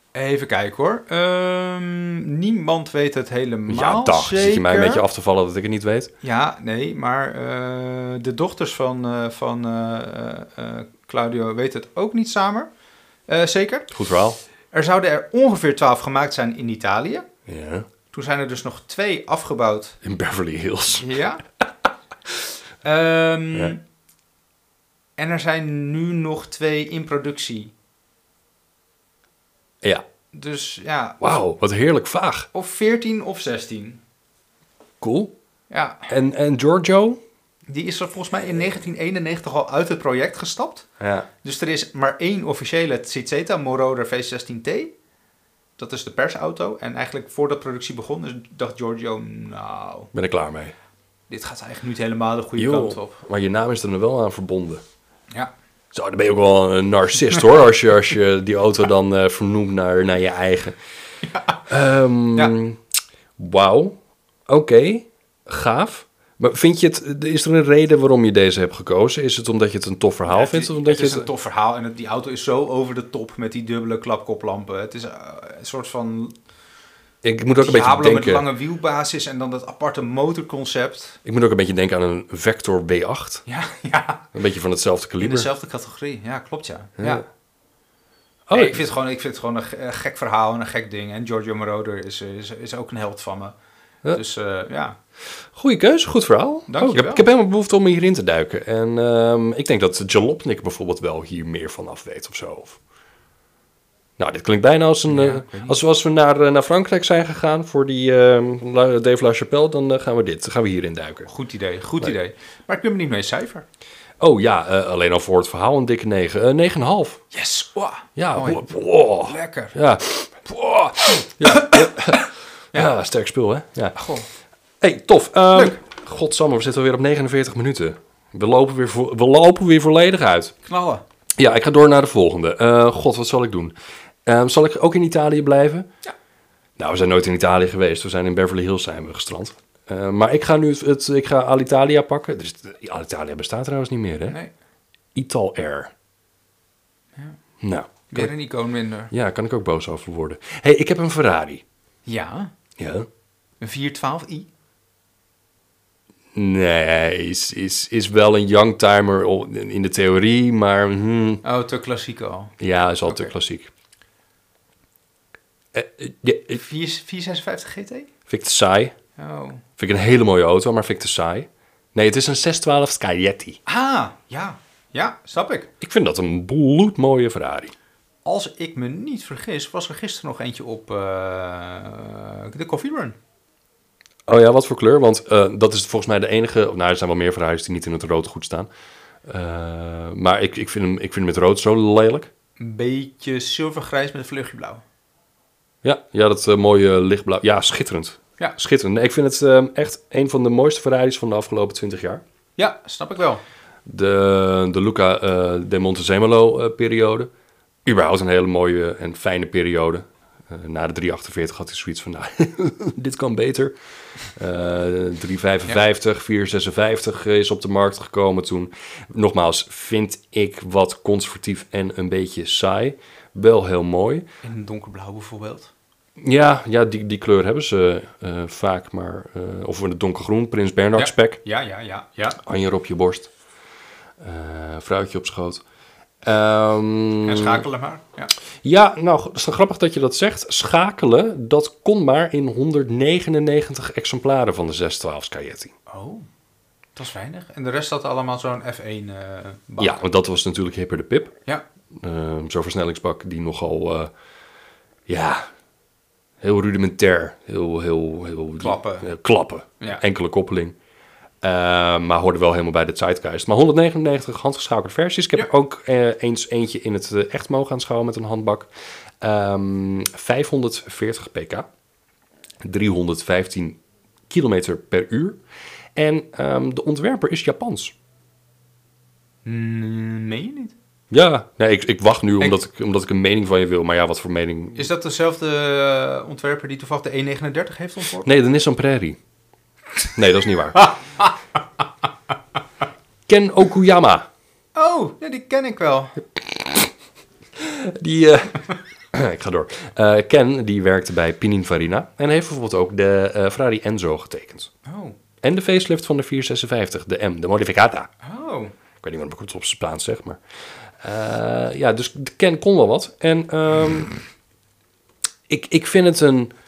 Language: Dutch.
even kijken hoor. Ehm, niemand weet het helemaal ja, dag. zeker. Zit je mij een beetje af te vallen dat ik het niet weet? Ja, nee, maar eh, de dochters van, eh, van eh, eh, eh, Claudio weten het ook niet samen. Eh, zeker. Goed verhaal. Er Er zouden er ongeveer 12 gemaakt zijn in Italië. Ja. Toen zijn er dus nog twee afgebouwd. In Beverly Hills. Ja. Ehm, Ja. En er zijn nu nog twee in productie. Ja. Dus ja, Wauw, wat heerlijk vaag. of 14 of 16. Cool. Ja, En, en Giorgio? die is er volgens mij in 1991 al uit het project gestapt. Ja. Dus er is maar één officiële Ciceta Moroder V16T. Dat is de persauto. En eigenlijk voordat productie begon, dus dacht Giorgio, nou, Ben ik klaar mee. dit gaat eigenlijk niet helemaal de goede Joh, kant op. Maar je naam is er dan wel aan verbonden. Ja. Zo, dan ben je ook wel een narcist hoor, als je, als je die auto dan eh, vernoemt naar, naar je eigen. Ehm, Ja. Wauw, oké, gaaf. Maar vind je het, is er een reden waarom je deze hebt gekozen? Is het omdat je het een tof verhaal Het, vindt? Of het omdat je is het, een tof verhaal en het- die auto is zo over de top met die dubbele klapkoplampen. Het is eh, een soort van ik moet ook een beetje Diablo met denken. lange wielbasis en dan dat aparte motorconcept. Ik moet ook een beetje denken aan een Vector B8. Ja, ja. Een beetje van hetzelfde In kaliber. dezelfde categorie. Ja, klopt ja. ja. Oh, Nee, ik, vind het gewoon, ik vind het gewoon een, ge- een gek verhaal en een gek ding. En Giorgio Moroder is, is, is ook een held van me. Ja. Dus eh, ja, Goeie keuze, goed verhaal. Oh, Dankjewel. ik, heb, ik heb helemaal behoefte om hierin te duiken. En ehm, ik denk dat Jalopnik bijvoorbeeld wel hier meer van af weet of zo. Of... Nou, dit klinkt bijna als een... eh, als, we- als we naar, eh, naar Frankrijk zijn gegaan voor die ehm, La- Dave LaChapelle, dan eh, gaan we dit, gaan we hierin duiken. goed idee, goed Leuk. idee. Maar ik ben me niet mee cijfer. Oh ja, eh, alleen al voor het verhaal een dikke 9. Eh 9,5. Yes, Wah. Ja, Mooi. wow, wow. lekker. ja. Wow. ja. ja. Ja, sterk spul, hè? Ja. Goh. Hey, tof. Ehm Leuk. Godsamme, we zitten alweer op 49 minuten. We lopen weer, vo- we lopen weer volledig uit. Knallen. Ja, ik ga door naar de volgende. Eh, God, wat zal ik doen? Ehm, zal ik ook in Italië blijven? Ja. Nou, we zijn nooit in Italië geweest. We zijn in Beverly Hills zijn we gestrand. Eh, maar ik ga nu het, het- ik ga Alitalia pakken. Dus, eh, Alitalia bestaat trouwens niet meer, hè? Nee, Ital Air. Nou, weer een icoon minder. ja, kan ik ook boos over worden. hey, ik heb een Ferrari. Ja, Ja. een 412i. Nee, is, is, is wel een youngtimer o- in de theorie, maar hmm, Oh, te klassiek al. ja, is al te Oké. klassiek. Eh, eh, ja, eh, 4, 456 GT? vind ik te saai. Oh. Vind ik een hele mooie auto, maar vind ik te saai. Nee, het is een 612 Scaglietti. Ah, ja. Ja, snap ik. Ik vind dat een bloedmooie Ferrari. Als ik me niet vergis, was er gisteren nog eentje op eh, de Coffee Run. Oh ja, wat voor kleur? Want eh, dat is volgens mij de enige... Nou, er zijn wel meer Ferraris die niet in het rood goed staan. Eh, maar ik, ik, vind hem, ik vind hem met rood zo lelijk. Een beetje zilvergrijs met een vleugje blauw. Ja, ja dat eh, mooie lichtblauw. Ja, schitterend. Ja. Schitterend. Nee, ik vind het ehm, echt een van de mooiste Ferraris van de afgelopen 20 jaar. Ja, snap ik wel. De, de Luca eh, de Montezemolo eh, periode. Überhaupt een hele mooie en fijne periode. Eh, na de 348 had ik zoiets van, nou, dit kan beter. Eh 355, 456 is op de markt gekomen toen. Nogmaals, vind ik wat conservatief en een beetje saai. Wel heel mooi. In donkerblauw bijvoorbeeld. Ja, ja die, die kleur hebben ze eh, vaak maar. eh of in het donkergroen, Prins Bernhard spek. Ja, ja, ja. ja. Anjer op je borst. Eh, fruitje op schoot. Ehm, En schakelen maar. Ja. Ja, nou, het is dan grappig dat je dat zegt. Schakelen, dat kon maar in 199 exemplaren van de 612 Scaglietti. Oh, dat is weinig. En de rest had allemaal zo'n F1 eh bak. Ja, want dat was natuurlijk hipper de pip. ja. Ehm, Zo'n versnellingsbak die nogal, eh, ja, heel rudimentair. Heel, heel, heel... Klappen. eh, klappen. Ja. Enkele koppeling. Ehm, maar hoorde wel helemaal bij de zeitgeist. Maar 199 handgeschakelde versies. Ik heb Ja. er ook eh, eens eentje in het eh, echt mogen aanschouwen met een handbak. Ehm, 540 pk. 315 kilometer per uur. En ehm, de ontwerper is Japans. Mm, meen je niet? Ja, nee, ik, ik wacht nu Ik- omdat ik, omdat ik een mening van je wil. Maar ja, wat voor mening? Is dat dezelfde eh, ontwerper die toevallig de E39 heeft ontworpen? Nee, de Nissan Prairie. Nee, dat is niet waar. Ken Okuyama. Oh, ja, die ken ik wel. Die, eh, ik ga door. Eh, Ken, die werkte bij Pininfarina. En heeft bijvoorbeeld ook de eh, Ferrari Enzo getekend. Oh, En de facelift van de 456, de M, de Modificata. oh. Ik weet niet wat ik het op zijn Spaans zeg, maar... eh, ja, dus de Ken kon wel wat. En ehm, ik, ik vind het een...